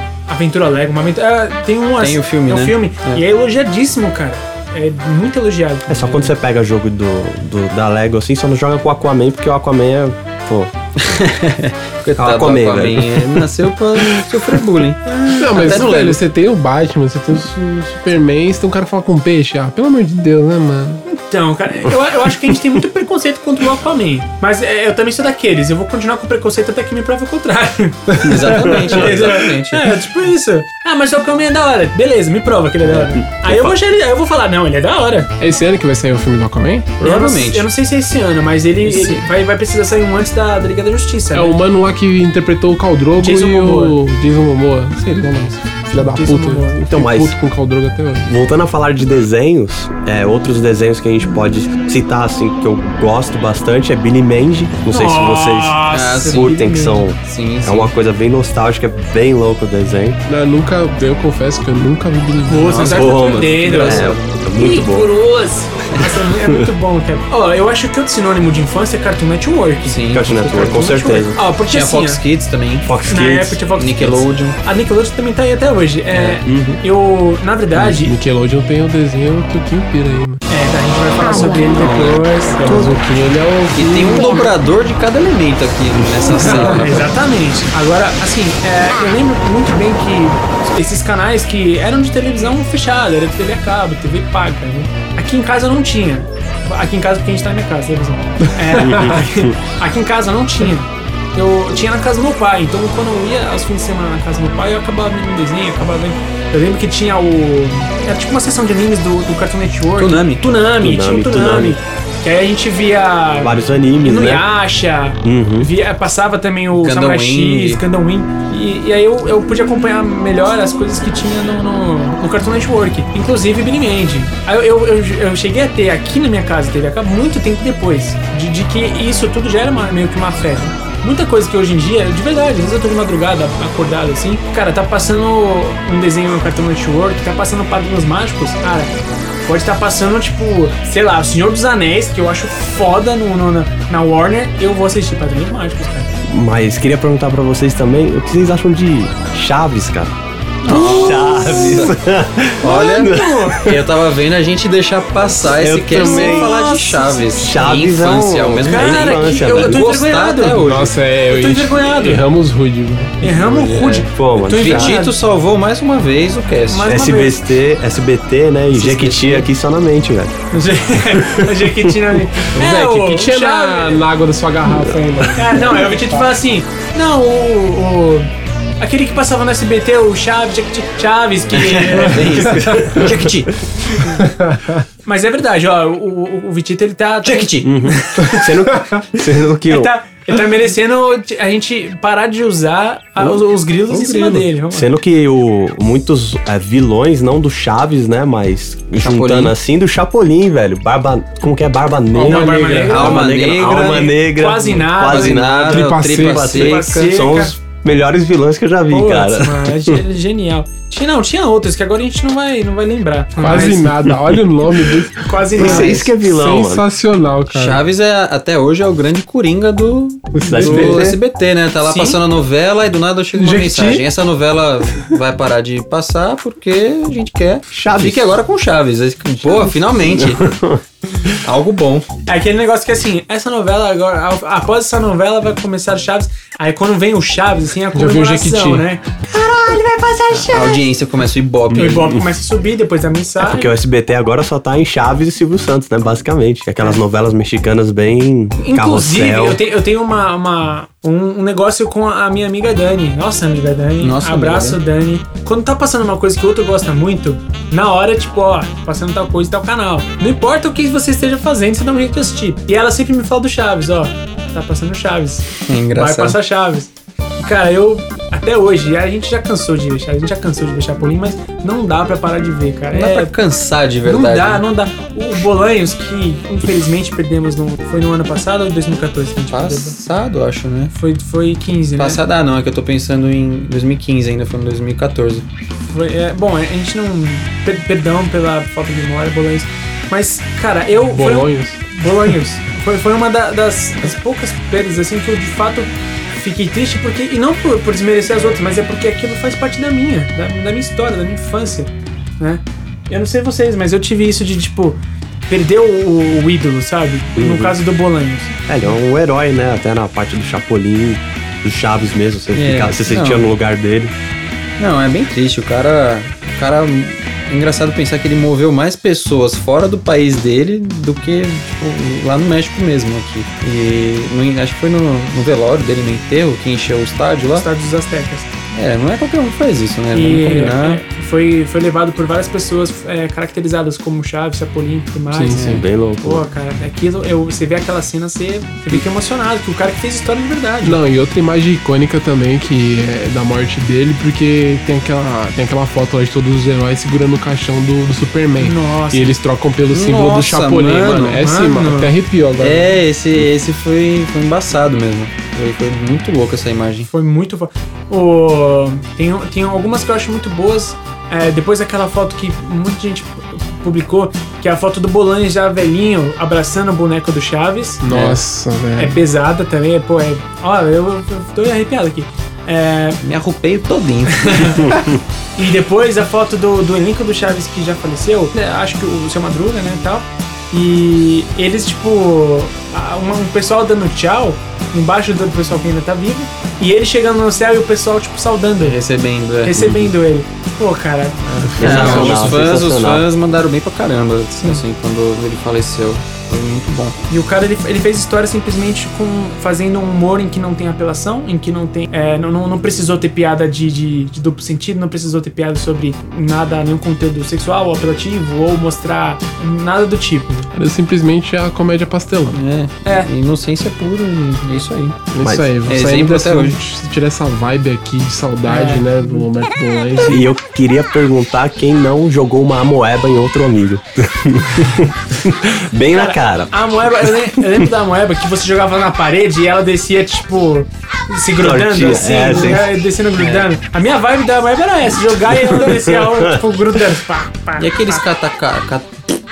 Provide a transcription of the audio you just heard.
Aventura Lego, uma aventura. ah, tem um Tem o filme, é um né? filme. É. E é elogiadíssimo, cara. É muito elogiado. É só quando você pega jogo do, do- da Lego assim, só não joga com o Aquaman, porque o Aquaman é. Pô, Coitado do Aquaman, Aquaman, velho. ele nasceu pra sofrer bullying. Não, mas Até no velho, Lego. você tem o Batman, você tem o Su- Superman, você tem um cara que fala com peixe. Ah, pelo amor de Deus, né, mano? Então, cara, eu, eu acho que a gente tem muito preconceito contra o Aquaman. Mas é, eu também sou daqueles. Eu vou continuar com o preconceito até que me prove o contrário. Exatamente, exatamente. É, tipo isso. Ah, mas o Aquaman é da hora. Beleza, me prova que ele é da hora. Hum. Aí eu vou, achar ele- aí eu vou falar, não, ele é da hora. É esse ano que vai sair o filme do Aquaman? Eu não, Provavelmente. eu não sei se é esse ano, mas ele, Esse- ele vai, vai precisar sair um antes da, da Liga da Justiça. É né? o mano lá que interpretou o Caldrogo Jason e o Momoa. Jason Momoa. Não sei lá, mas filha da Jason puta. Momoa. Eu Então, fiquei mas- puto com o Caldrogo até hoje. voltando a falar de desenhos, é, outros desenhos que a gente pode citar, assim, que eu gosto bastante é Billy Mandy. Não sei se vocês Ah, Nossa, sim. curtem, que Billy são. Sim, sim. É uma coisa bem nostálgica, bem louca o desenho. Eu nunca, eu confesso que eu nunca vi Billy Pô, você tá Pô, mano, perdendo. é, muito bom. Essa mulher é muito bom, cara. Ó, eu acho que outro sinônimo de infância é Cartoon Network. Sim. Cartoon Network, com certeza. Ó, porque Tinha assim, Fox Kids também. Fox ó, na época Kids. tinha Fox Kids. Nickelodeon. A Nickelodeon também tá aí até hoje. É, Eu, na verdade, Nickelodeon tem o desenho que o Kim pira aí, mano. é, a gente vai falar sobre ele Mas depois. o Kim, ele é o... E tem um dobrador de cada elemento aqui nessa sala. Exatamente. Agora, assim, é, eu lembro muito bem que esses canais que eram de televisão fechada, era de TV a cabo, TV paga, né? Aqui em casa não tinha. Aqui em casa, porque a gente tá na minha casa, televisão. É, aqui, aqui em casa não tinha. Eu tinha na casa do meu pai, então quando eu ia aos fins de semana na casa do meu pai, eu acabava vendo um desenho, acabava vendo. Eu lembro que tinha o. Era tipo uma sessão de animes do, do Cartoon Network. Toonami. Tunami, tinha Toonami, o Tunami. Toonami. Que aí a gente via. Vários animes, né? Inuyasha, Uhum. via- passava também o Gundam Samurai Wing. X, Gundam Wing, e, e aí eu, eu pude acompanhar melhor as coisas que tinha no, no, no Cartoon Network, inclusive Billy Mandy. Aí eu, eu, eu, eu cheguei a ter aqui na minha casa TV a cabo muito tempo depois, de, de que isso tudo já era uma- meio que uma febre. Muita coisa que hoje em dia, de verdade, às vezes eu tô de madrugada acordado assim, cara, tá passando um desenho no Cartoon Network, tá passando Padrinhos Mágicos, cara, Pode estar passando, tipo, sei lá, O Senhor dos Anéis, que eu acho foda no, no- na, na Warner, eu vou assistir Padrinhos Mágicos, cara. Mas queria perguntar pra vocês também, o que vocês acham de Chaves, cara? Chaves. Olha, eu tava vendo a gente deixar passar esse Eu cast sem também. falar de Chaves. Chaves é um- Infância, ao mesmo Cara, tempo. Cara, que infância, eu, eu tô velho. Gostar envergonhado. até hoje. Nossa, é. Eu tô a gente- envergonhado. É. Erramos rude. Erramos o rude. Pô, Eu mano, tô envergonhado. Vitito salvou mais uma vez o cast. Mas- mais uma SBT, SBT, né? E Jequiti aqui só na mente, velho. A Jequitinha ali. Zé, é é o o que tinha na, Chaves. na água da sua garrafa aí, mano? Cara, não, eu vi te falar assim. Não, o. o- Aquele que passava no SBT, o Chaves, Jequiti- Chaves, que. Jequiti, Mas é verdade, ó, o, o- o Vitito ele tá. Jequiti. Sendo, sendo que Ele o- tá, ele tá merecendo a gente parar de usar a- os, os grilos em cima dele. Vamos lá. Sendo que o, muitos é, vilões, não do Chaves, né? Mas juntando assim, do Chapolin, velho. Barba. Como que é? Barba Negra. Não, Barba Negra. Alma Alma Negra. Negra. Alma Negra. Quase nada. Quase nada. Tripa Nada, tripa seca. Tripa seca. seca. São os melhores vilões que eu já vi, Putz, cara. mano, é ge- genial. Tinha, não, tinha outros que agora a gente não vai, não vai lembrar. Quase Mas- nada. Olha o nome desse. Quase Isso, nada. é isso que é vilão, mano. Sensacional, cara. Chaves é, até hoje é o grande coringa do, Da do SBT. SBT, né? Tá lá Sim. passando a novela e do nada chega uma Jequiti. mensagem. Essa novela vai parar de passar porque a gente quer. Chaves. Fique agora com Chaves. Aí, Pô, finalmente. Algo bom. É aquele negócio que assim, essa novela agora, a- após essa novela vai começar o Chaves. Aí quando vem o Chaves, assim, é a vi o comemoração, Jequiti. né? Então, A audiência começa o Ibope. O Ibope começa a subir, depois a mensagem. É Porque o SBT agora só tá em Chaves e Silvio Santos, né? Basicamente. Aquelas novelas mexicanas bem. Inclusive, carrossel. eu, te- eu tenho uma, uma- um, um negócio com a minha amiga Dani. Nossa, amiga Dani. Nossa, Abraço, Dani. Quando tá passando uma coisa que o outro gosta muito, na hora, tipo, ó, passando tal coisa e tal canal. Não importa o que você esteja fazendo, você dá um jeito de assistir. E ela sempre me fala do Chaves, ó. Tá passando Chaves. É engraçado. Vai passar Chaves. Cara, eu. Até hoje, a gente já cansou de ver Chaves, a gente já cansou de ver Chapolin, mas não dá pra parar de ver, cara. Não dá É- pra cansar de verdade. né? não dá, não dá. O Bolanhos, que infelizmente perdemos no. Foi no ano passado ou em 2014 que a gente perdeu? Passado, acho, né? Foi, foi 15, né? Passado, ah, não, é que eu tô pensando em 2015 ainda, foi em 2014. Foi- é, bom, a gente não. per- perdão pela falta de memória, Bolanhos. Mas, cara, eu. foi- um Bolonhos. Bolanhos. Foi, foi uma da- das, das poucas perdas, assim, que eu de fato fiquei triste, porque. E não por, por desmerecer as outras, mas é porque aquilo faz parte da minha, da, da minha história, da minha infância, né? Eu não sei vocês, mas eu tive isso de, tipo, perder o, o ídolo, sabe? Uhum. No caso do Bolanhos. É, ele é um herói, né? Até na parte do Chapolin, do Chaves mesmo. Você, É, ficava- você não. sentia no lugar dele. Não, é bem triste. O cara. O cara. É engraçado pensar que ele moveu mais pessoas fora do país dele do que tipo, lá no México mesmo aqui. E no- acho que foi no, no velório dele no enterro que encheu o estádio lá. Estados dos Aztecas. É, não é qualquer um que faz isso, né? E Vamos combinar. é, foi, foi levado por várias pessoas é, caracterizadas como Chaves, Chapolin e tudo mais. Sim, né? sim. Bem louco. Pô, cara, aquilo, eu, você vê aquela cena, você, você fica emocionado, que o cara que fez história de verdade. Não, e outra imagem icônica também que é da morte dele, porque tem aquela, tem aquela foto lá de todos os heróis segurando o caixão do, do Superman. Nossa. E eles trocam pelo símbolo do Nossa, Chapolin, mano. mano, É sim, mano. mano. Até arrepiou agora. É, esse, esse foi, foi embaçado mesmo. Foi, foi muito louco essa imagem. Foi muito fo- o tem, tem algumas que eu acho muito boas. É, depois daquela foto que muita gente publicou, que é a foto do Bolanho já velhinho, abraçando o boneco do Chaves. Nossa, É velho. pesada também, é, pô, é. Ó, eu, eu tô arrepiado aqui. É, Me arrupei todinho. E depois a foto do, do elenco do Chaves que já faleceu, né, acho que o seu Madruga, né, e tal. E eles, tipo, a- uma- um pessoal dando tchau, embaixo do pessoal que ainda tá vivo, e ele chegando no céu e o pessoal, tipo, saudando ele, Recebendo, é. recebendo ele. Pô, cara, Não, é Sensacional, os fãs, os sensacional. fãs mandaram bem pra caramba, assim, quando ele faleceu. Foi muito bom. e o cara, ele, ele fez história simplesmente com fazendo um humor em que não tem apelação, em que não tem. é, não, não, não precisou ter piada de, de, de duplo sentido, não precisou ter piada sobre nada, nenhum conteúdo sexual, apelativo, ou mostrar nada do tipo. Era simplesmente a comédia pastelana. É, inocência pura e é isso aí. É Mas isso aí, é você exemplo ainda até assim, hoje. se tirar essa vibe aqui de saudade, né, do Roberto Bolanhos. E eu queria perguntar quem não jogou uma amoeba em outro amigo. Bem na cara. A moeba, eu, lem- eu lembro da moeba que você jogava na parede e ela descia, tipo, se grudando Tortinha, assim, é, sim. É. né, descendo grudando. A minha vibe da vibe era essa, jogar e ela descer a onda, tipo, grudando. Pá, pá, E aqueles cataca, cat,